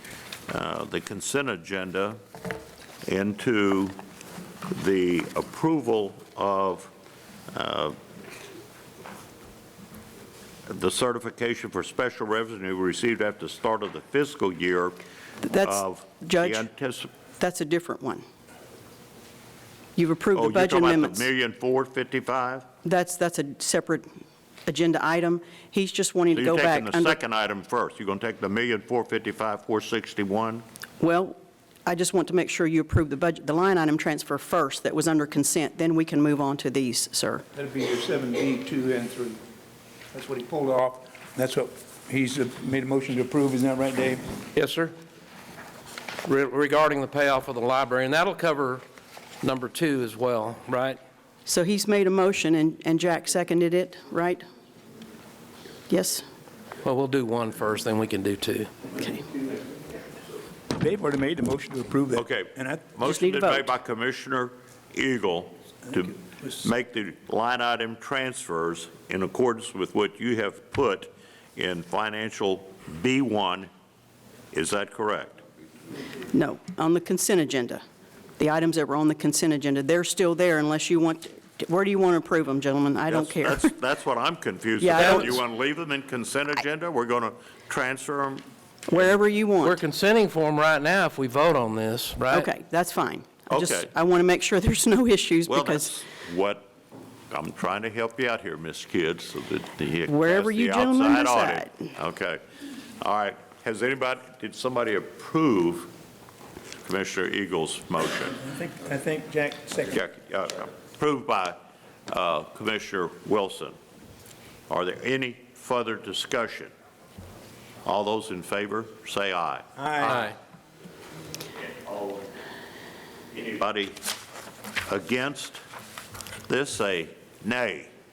uh, the consent agenda into the approval of uh, the certification for special revenue received after the start of the fiscal year That's, of the Judge, anticip- that's a different one. You've Oh, approved the you're budget talking about amendments. the million four fifty-five? That's, that's a separate agenda item. He's just wanting So to you're go back taking the under second item first. You're going to take the million four fifty-five, four sixty-one? Well, I just want to make sure you approve the budget, the line item transfer first that was under consent, then we can move on to these, sir. That'd be your seven B, two and three. That's what he pulled off. That's what he's uh, made a motion to approve, isn't that right, Dave? Yes, sir? Re- Regarding the payoff of the library, and that'll cover number two as well, right? So he's made a motion, and and Jack seconded it, right? Yes? Well, we'll do one first, then we can do two. Okay. Dave already made the motion to approve that. Okay. And I, Motion need a been made vote. by Commissioner Eagle to make the line item transfers in accordance with what you have put in financial B one. Is that correct? No, on the consent agenda. The items that were on the consent agenda, they're still there unless you want, where do you want to approve them, gentlemen? I don't That's- care. That's, that's what I'm confused Yeah, I about. don't- You want to leave them in consent agenda? We're going to transfer them? Wherever you We're want. consenting for them right now if we vote on this, right? Okay, that's fine. I just, Okay. I want to make sure there's no issues Well, because that's what, I'm trying to help you out here, Miss Kidd, so that the. Wherever that's you the gentlemen outside audit. Okay. All right. Has anybody, did somebody approve Commissioner Eagle's motion? I think, I think Jack seconded. Jack, uh, Approved by uh, Commissioner Wilson. Are there any further discussion? All those in favor, say aye. Aye. Anybody against this, say nay.